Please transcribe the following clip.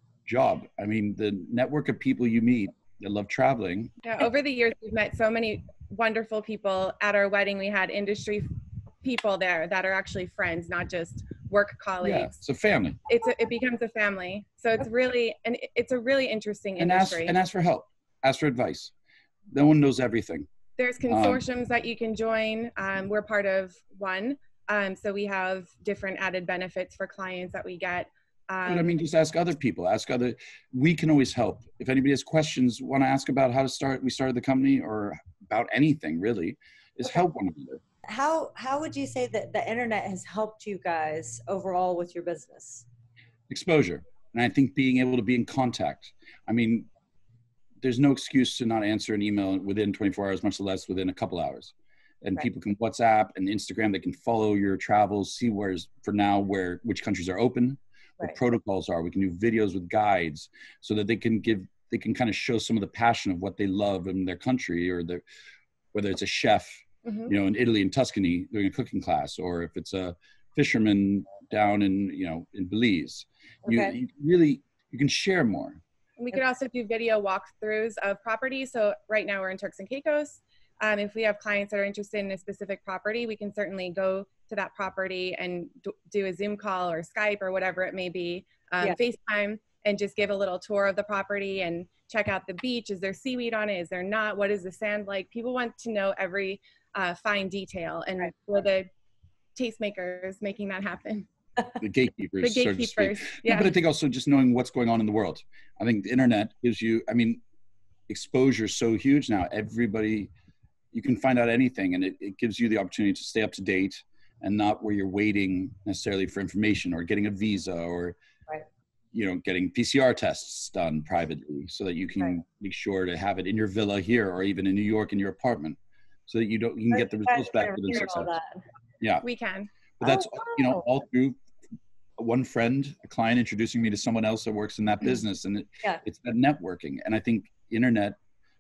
job. I mean the network of people you meet that love traveling. Yeah, over the years, we've met so many wonderful people. At our wedding, we had industry people there that are actually friends, not just work colleagues. yeah it's a family. It's a, it becomes a family. So it's really and it's a really interesting and ask and ask for help. Ask for advice. No one knows everything. There's um, consortiums that you can join. Um, we're part of one, um, so we have different added benefits for clients that we get. Um, but i mean just ask other people. Ask other we can always help. If anybody has questions want to ask about how to start we started the company or about anything really is help one another how how would you say that the internet has helped you guys overall with your business? Exposure, and I think being able to be in contact. I mean, there's no excuse to not answer an email within 24 hours, much less within a couple hours. And Right. people can WhatsApp and Instagram. They can follow your travels, see where's for now where which countries are open, what protocols are. We can do videos with guides so that they can give they can kind of show some of the passion of what they love in their country or their whether it's a chef Mhm. you know in italy in tuscany doing a cooking class or if it's a fisherman down in you know in belize you, Okay. you really you can share more We could also do video walkthroughs of properties. So right now we're in Turks and Caicos. Um, if we have clients that are interested in a specific property, we can certainly go to that property and do, do a Zoom call or Skype or whatever it may be, um, Yeah. FaceTime, and just give a little tour of the property and check out the beach. Is there seaweed on it? Is there not? What is the sand like? People want to know every uh, fine detail, and Right. we're the tastemakers making that happen. the gatekeepers The so to speak. gatekeepers. Yeah, Yeah. but I think also just knowing what's going on in the world. I think the internet gives you, I mean, exposure is so huge now. Everybody, you can find out anything, and it, it gives you the opportunity to stay up to date and not where you're waiting necessarily for information or getting a visa or, Right. you know, getting PCR tests done privately so that you can Right. make sure to have it in your villa here or even in New York in your apartment so that you don't, you can get the results back can within review six hours. that. Yeah. We can. But that's Oh, you know all through one friend, a client introducing me to someone else that works in that business, and it, Yeah. it's that networking. And I think internet